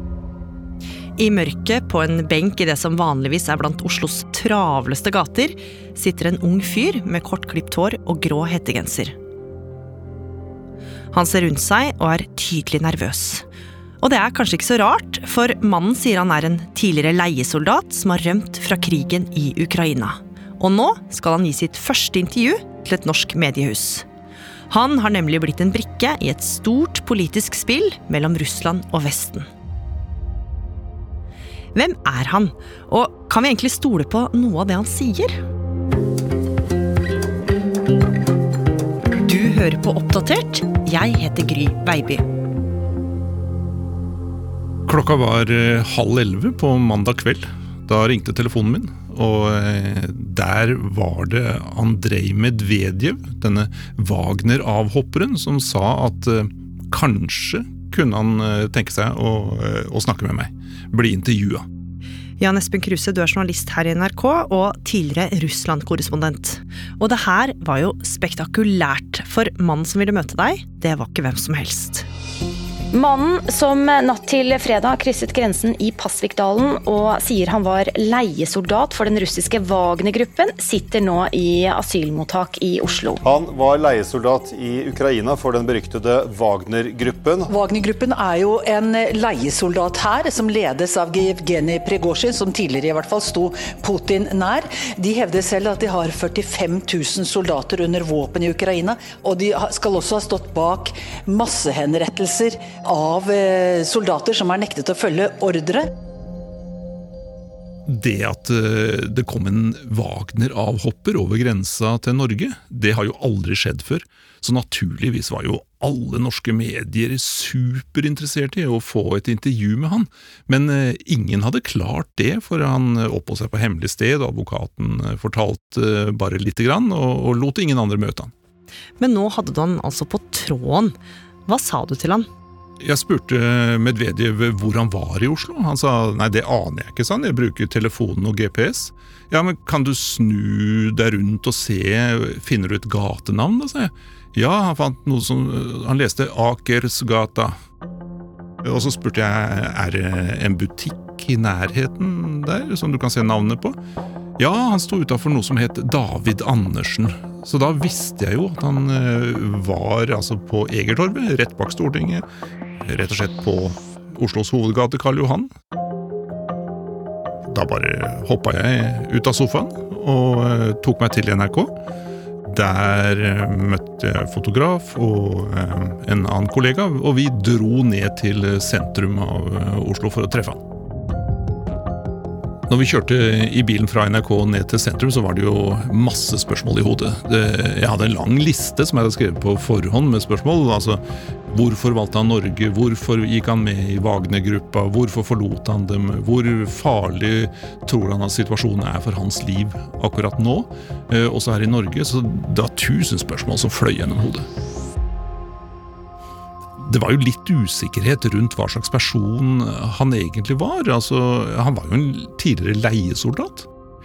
I mørket, på en benk i det som vanligvis er blant Oslos travleste gater, sitter en ung fyr med kortklipt hår og grå hettegenser. Han ser rundt seg og er tydelig nervøs. Og det er kanskje ikke så rart, for mannen sier han er en tidligere leiesoldat som har rømt fra krigen i Ukraina. Og nå skal han gi sitt første intervju til et norsk mediehus. Han har nemlig blitt en brikke i et stort politisk spill mellom Russland og Vesten. Hvem er han, og kan vi egentlig stole på noe av det han sier? Du hører på Oppdatert. Jeg heter Gry Baby. Klokka var eh, halv elleve på mandag kveld. Da ringte telefonen min, og eh, der var det Andrej Medvedev, denne Wagner-avhopperen, som sa at eh, kanskje kunne han eh, tenke seg å, å snakke med meg. Bli intervjua. Jan Espen Kruse, du er journalist her i NRK og tidligere Russland-korrespondent. Og det her var jo spektakulært, for mannen som ville møte deg, det var ikke hvem som helst. Mannen som natt til fredag krysset grensen i Pasvikdalen og sier han var leiesoldat for den russiske Wagner-gruppen, sitter nå i asylmottak i Oslo. Han var leiesoldat i Ukraina for den beryktede Wagner-gruppen. Wagner-gruppen er jo en leiesoldat her, som ledes av Evgenij Pregosjin, som tidligere i hvert fall sto Putin nær. De hevder selv at de har 45 000 soldater under våpen i Ukraina, og de skal også ha stått bak massehenrettelser av eh, soldater som har nektet å følge ordre. Det at eh, det kom en Wagner-avhopper over grensa til Norge, det har jo aldri skjedd før. Så naturligvis var jo alle norske medier superinteressert i å få et intervju med han. Men eh, ingen hadde klart det, for han oppholdt seg på hemmelig sted, og advokaten fortalte bare lite grann, og, og lot ingen andre møte han. Men nå hadde du han altså på tråden. Hva sa du til han? Jeg spurte Medvedev hvor han var i Oslo. Han sa nei, det aner jeg ikke, sa han. Jeg bruker telefonen og GPS. Ja, men kan du snu deg rundt og se, finner du et gatenavn, da, sa jeg. Ja, han fant noe som Han leste Akersgata. Og så spurte jeg er det en butikk i nærheten der som du kan se navnet på. Ja, han sto utafor noe som het David Andersen. Så da visste jeg jo at han var altså på Egertorvet, rett bak Stortinget. Rett og slett på Oslos hovedgate Karl Johan. Da bare hoppa jeg ut av sofaen og tok meg til NRK. Der møtte jeg fotograf og en annen kollega, og vi dro ned til sentrum av Oslo for å treffe han. Når vi kjørte i bilen fra NRK ned til sentrum, så var det jo masse spørsmål i hodet. Jeg hadde en lang liste som jeg hadde skrevet på forhånd med spørsmål. altså Hvorfor valgte han Norge? Hvorfor gikk han med i Wagner-gruppa? Hvorfor forlot han dem? Hvor farlig tror han at situasjonen er for hans liv akkurat nå? Eh, også her i Norge. Så det var tusen spørsmål som fløy gjennom hodet. Det var jo litt usikkerhet rundt hva slags person han egentlig var. Altså, han var jo en tidligere leiesoldat.